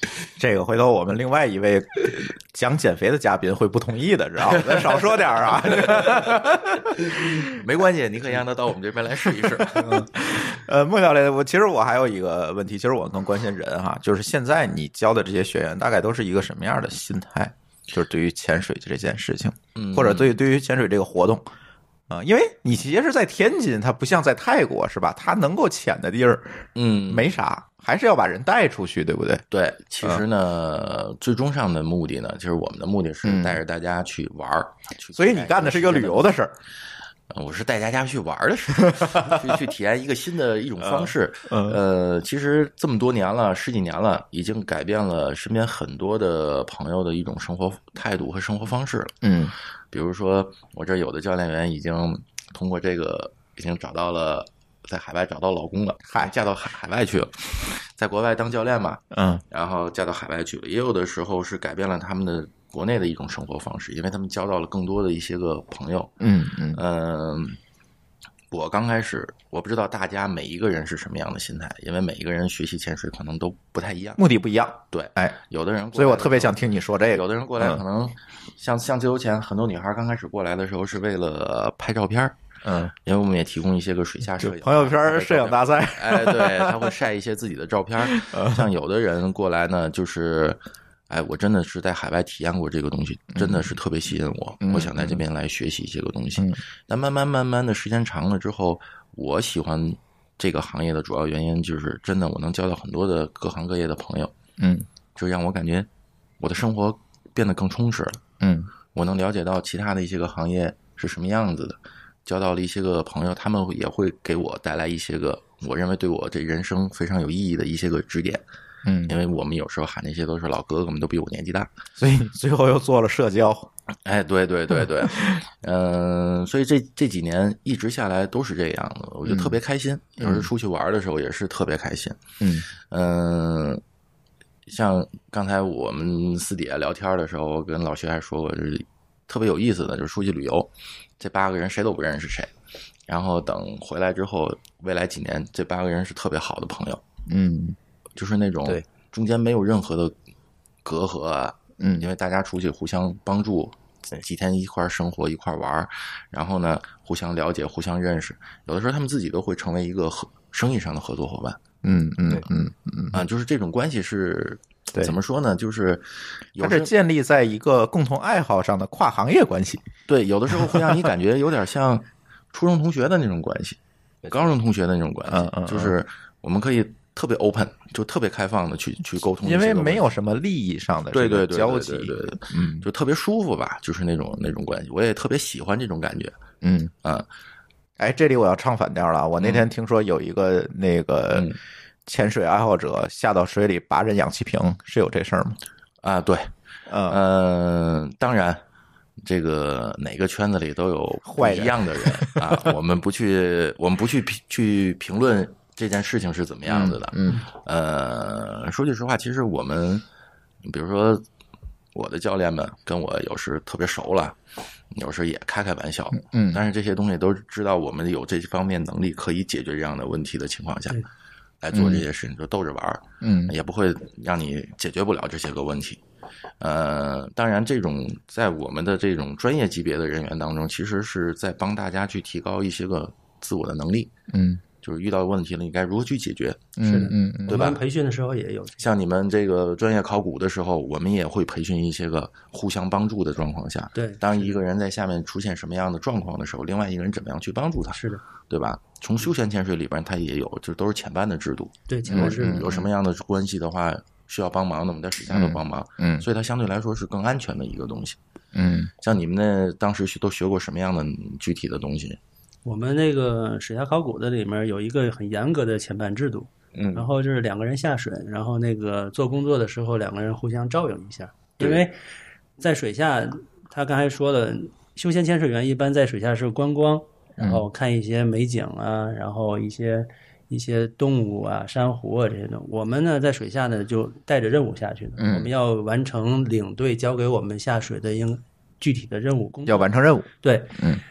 这个回头我们另外一位讲减肥的嘉宾会不同意的，知道吗？咱少说点儿 啊。没关系，你可以让他到我们这边来 试一试。呃，孟教练，我其实我还有一个问题，其实我更关心人哈，就是现在你教的这些学员大概都是一个什么样的心态？就是对于潜水这件事情，嗯或者对于对于潜水这个活动啊、因为你其实是在天津，它不像在泰国是吧？它能够潜的地儿嗯，没啥，还是要把人带出去，对不对？对，其实呢，最终上的目的呢，其实我们的目的嗯是带着大家去玩儿。去所以体你验干的是一个新旅游的事儿，呃我是带大家去玩儿的事情， 去去体验一个新的一种方式。嗯呃，其实这么多年了，十几年了，已经改变了身边很多的朋友的一种生活态度和生活方式了。嗯比如说，我这儿有的教练员已经通过这个已经找到了在海外找到老公了，嗨，嫁到海海外去了，在国外当教练嘛，嗯然后嫁到海外去了。也有的时候是改变了他们的国内的一种生活方式，因为他们交到了更多的一些个朋友。嗯嗯嗯，我刚开始我不知道大家每一个人是什么样的心态，因为每一个人学习潜水可能都不太一样。目的不一样，对，哎，有的人过来的时所候，以我特别想听你说这有个，的人过来嗯可能像像自由潜，很多女孩刚开始过来的时候是为了拍照片儿，嗯，因为我们也提供一些个水下摄就影啊、朋友圈拍儿照摄影片大嗯赛，哎，对，他会晒一些自己的照片儿。像有的人过来呢，就是，哎，我真的是在海外体验过这个东西，真的是特别吸引我，嗯我想在这边来学习这个东西。嗯但慢慢慢慢的时间长了之后，我喜欢这个行业的主要原因就是，真的我能交到很多的各行各业的朋友，嗯这让我感觉我的生活变得更充实了。嗯我能了解到其他的一些个行业是什么样子的，交到了一些个朋友，他们也会给我带来一些个我认为对我这人生非常有意义的一些个指点。嗯因为我们有时候喊那些都是老哥哥们，都比我年纪大。所 以你最后又做了社交，哎，对对对对， 嗯、所以这这几年一直下来都是这样的，我就特别开心。有时候出去玩的时候也是特别开心。嗯嗯，像刚才我们私底下聊天的时候，我跟老徐还说过，就是特别有意思的，就是出去旅游，这八个人谁都不认识谁，然后等回来之后，未来几年这八个人是特别好的朋友，嗯就是那种对中间没有任何的隔阂啊，嗯因为大家出去互相帮助，几天一块儿生活一块儿玩儿，然后呢互相了解、互相认识，有的时候他们自己都会成为一个合生意上的合作伙伴。嗯嗯嗯，啊，就是这种关系是对怎么说呢？就是有它是时建立在一个共同爱好上的跨行业关系。对有的时候会让你 感觉有点像初中同学的那种关系，高中同学的那种关系，嗯嗯嗯就是我们可以特别 open，就特别开放的去去沟通一些因个问题，为没有什么利益上的对这对个对交集对，对对对嗯就特别舒服吧，就是那种那种关系，我也特别喜欢这种感觉嗯，啊，哎，这里我要唱反调了啊。我那天听说有一个那个嗯潜水爱好者下到水里拔人氧气瓶，是有这事儿吗？啊，对，嗯，嗯、当然。这个哪个圈子里都有不坏一人 样的人啊，我们不去，我们不去评去评论这件事情是怎么样子的，嗯呃，说句实话，其实我们，比如说我的教练们跟我有时特别熟了，有时也开开玩笑，嗯但是这些东西都是知道我们有这方面能力可以解决这样的问题的情况下，来做这些事情，就逗着玩儿，嗯也不会让你解决不了这些个问题。呃，当然，这种在我们的这种专业级别的人员当中，其实是在帮大家去提高一些个自我的能力，嗯，就是遇到问题了，你该如何去解决。是的，嗯嗯我们培训的时候也有，像你们这个专业考古的时候，我们也会培训一些个互相帮助的状况下，对，当一个人在下面出现什么样的状况的时候，另外一个人怎么样去帮助他，是的，对吧？从休闲潜水里边，它也有，就都是潜班的制度，对，前有面是有什么样的关系的话，需要帮忙，那我们在水下头帮忙，嗯所以它相对来说是更安全的一个东西。嗯像你们那当时学都学过什么样的具体的东西？我们那个水下考古的里面有一个很严格的前半制度，嗯然后就是两个人下水，然后那个做工作的时候两个人互相照应一下，因为在水下，他刚才说了，休闲潜水员一般在水下是观光，然后看一些美景啊，然后一些一些动物啊、珊瑚啊这些东西。我们呢在水下呢就带着任务下去的，嗯我们要完成领队交给我们下水的应具体的任务嗯工作。要完成任务，对，嗯，